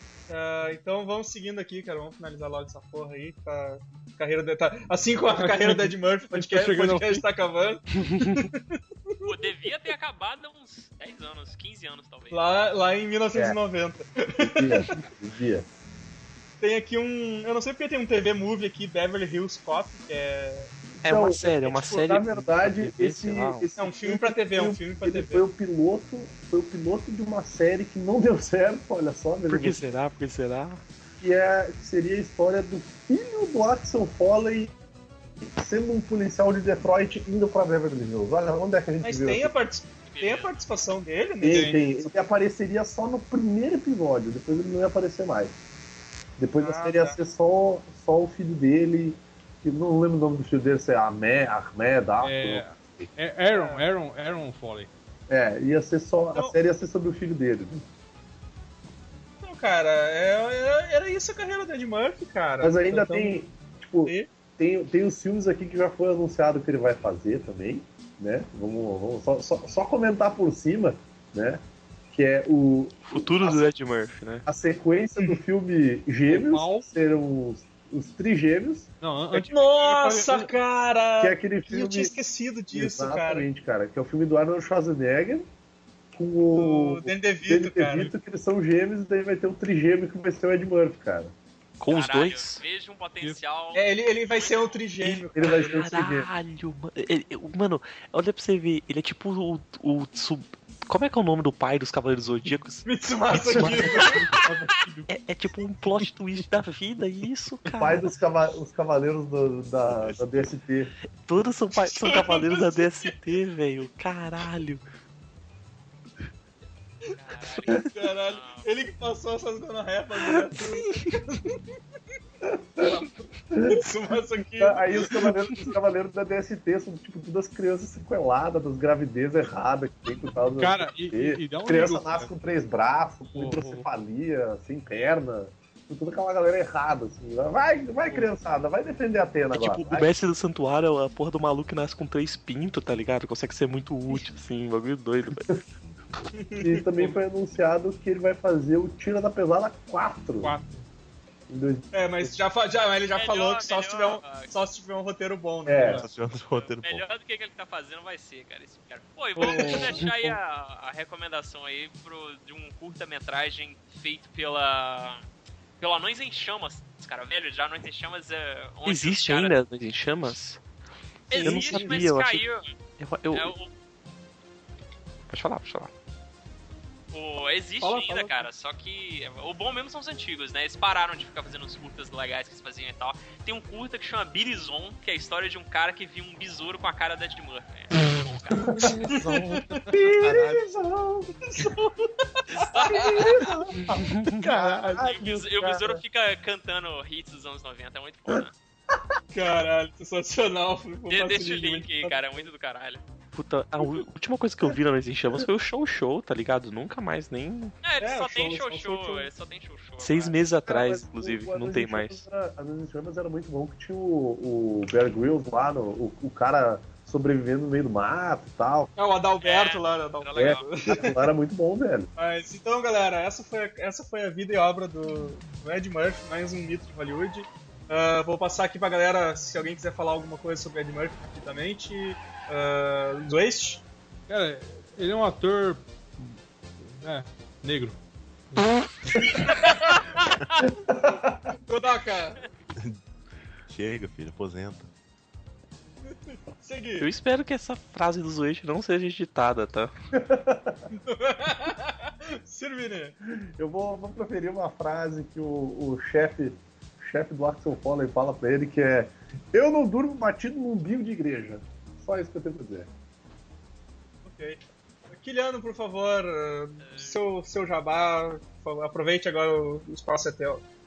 Ah, então vamos seguindo aqui, cara. Vamos finalizar logo essa porra aí. que Tá... Carreira de... tá... Assim como a carreira do Ed Murphy, o podcast, o chegando ao podcast tá acabando. Pô, devia ter acabado há uns 10 anos, 15 anos talvez. Lá, lá em 1990. Dia, dia. Tem aqui um. Eu não sei porque tem um TV movie aqui, Beverly Hills Cop, que é. É Então, uma série, é uma Tipo, série. Na verdade, TV, esse, sei lá, um- esse É um filme pra TV, é um filme pra ele TV. foi o piloto, foi o piloto de uma série que não deu certo, olha só, meu Por que irmão, será? Por que será? que é que seria a história do filho do Axel Foley sendo um policial de Detroit indo pra Beverly Hills. Olha onde é que a gente Mas viu. tem a, isso? parti- tem a participação dele, né? Tem, tem. Ele apareceria só no primeiro episódio, depois ele não ia aparecer mais. Depois Ah, a série ia tá. ser só, só o filho dele, que não lembro o nome do filho dele, se é Ahmed, Ahmed, Afro. É, é Aaron, Aaron, Aaron Foley. É, ia ser só. Então- A série ia ser sobre o filho dele. Não, Então, cara, é- é- era isso a carreira do Ed Murphy, cara. Mas ainda Então, tem. Tipo, E? tem, tem os filmes aqui que já foi anunciado que ele vai fazer também, né? Vamos, vamos só, só, só comentar por cima, né? Que é o, Futuro do Ed Murphy, né? a sequência do filme Gêmeos, Mal. serão os, os Trigêmeos, Não, an- antes Nossa, Ele- cara! que é aquele Ah, Eu tinha filme. esquecido disso, cara. exatamente, cara. Que é o filme do Arnold Schwarzenegger com o. O Danny DeVito, Danny cara. DeVito, que eles são gêmeos, e daí vai ter o trigêmeo que vai ser o Ed Murphy, cara. Com os Caralho, dois? Vejo um potencial. É, ele, ele vai ser um trigêmeo. Ele vai ser o trigêmeo. Caralho, mano. Ele- eu- Mano, olha pra você ver. Ele é tipo o. o Tsu- Como é que é o nome do pai dos Cavaleiros Zodíacos? Mitsumasa Kido. É, é tipo um plot twist da vida, isso, cara. Pai dos cava- os cavaleiros do- da, da DST. Todos são, pa- são cavaleiros da DST, velho. Caralho. Caralho. Caralho, ele que passou essas gonorreias pra mulher tudo. Mitsumasa Kido. Aí os cavaleiros, os cavaleiros da DST são tipo todas crianças sequeladas, das gravidez erradas que tem por causa Cara, da e, DST. e, e dá um Criança nível, nasce cara. com três braços, com Uhum. hidrocefalia, sem perna. com Toda aquela galera errada, assim. Vai, vai, criançada, vai defender a Atena É agora. tipo, o vai. mestre do santuário é a porra do maluco que nasce com três pintos, tá ligado? Consegue ser muito útil, assim, bagulho doido, velho. E tipo, também foi anunciado que ele vai fazer o Tira da Pesada 4. Quatro. Em dois- É, mas já, fa- já- ele já Melhor, falou que só se, tiver um, melhor, ah, só se tiver um roteiro bom, né? É. Essa senhora do Tá roteiro, pô. Melhor do que ele tá fazendo vai ser, cara, esse cara. Pô, e vamos deixar aí a, a recomendação aí pro, de um curta-metragem feito pela. pela Anões em Chamas, dos caras. Velho, já não tem chamas. é, onde Existe os cara- ainda Noite em Chamas? Eu não Existe, mas sabia, eu achei- caiu. Eu, eu- É, o- Pode falar, pode falar. o- existe Fala, ainda, fala. cara. Só que o bom mesmo são os antigos, né? Eles pararam de ficar fazendo os curtas legais que eles faziam e tal. Tem um curta que chama Birizon, que é a história de um cara que viu um besouro com a cara da Ed Murphy. É muito bom, cara. E o beso- e o besouro fica cantando hits dos anos 90, é muito foda. Caralho, sensacional. Vou De- passar Deixa esse o link aí, cara, é muito do caralho. Puta, a u- última coisa que eu vi na Noite em Chamas foi o Show Show, tá ligado? Nunca mais, nem É, ele É, só o tem show, show só show, show. ele só tem show show. seis cara. meses Cara, atrás, mas tipo, o- inclusive, o não Anúncio tem de mais. Chamas Era, a Anúncio de Chamas era muito bom, que tinha o, o Bear Grylls lá, no, o, o cara sobrevivendo no meio do mato e tal. É o Adalberto É, lá, Era Adalberto. É. legal. Aquilo lá era muito bom, velho. Mas então, galera, essa foi, a- essa foi a vida e obra do, do Ed Murphy, mais um mito de Hollywood. Ah, vou passar aqui pra galera, se alguém quiser falar alguma coisa sobre Ed Murphy rapidamente. Uh, Zwist? Cara, ele é um ator. É, negro. Kodaka! Chega, filho, aposenta. Eu Segui! espero que essa frase do Zoeixo não seja editada, tá? Sirvine! Eu vou, vou proferir uma frase que o, o chefe chefe do Axel Foley fala pra ele, que é Eu não durmo batido num umbigo de igreja. Só isso que eu tenho pra dizer. Ok. Kiliano, por favor, ah, seu, seu jabá, por favor, aproveite agora o, o espaço é teu.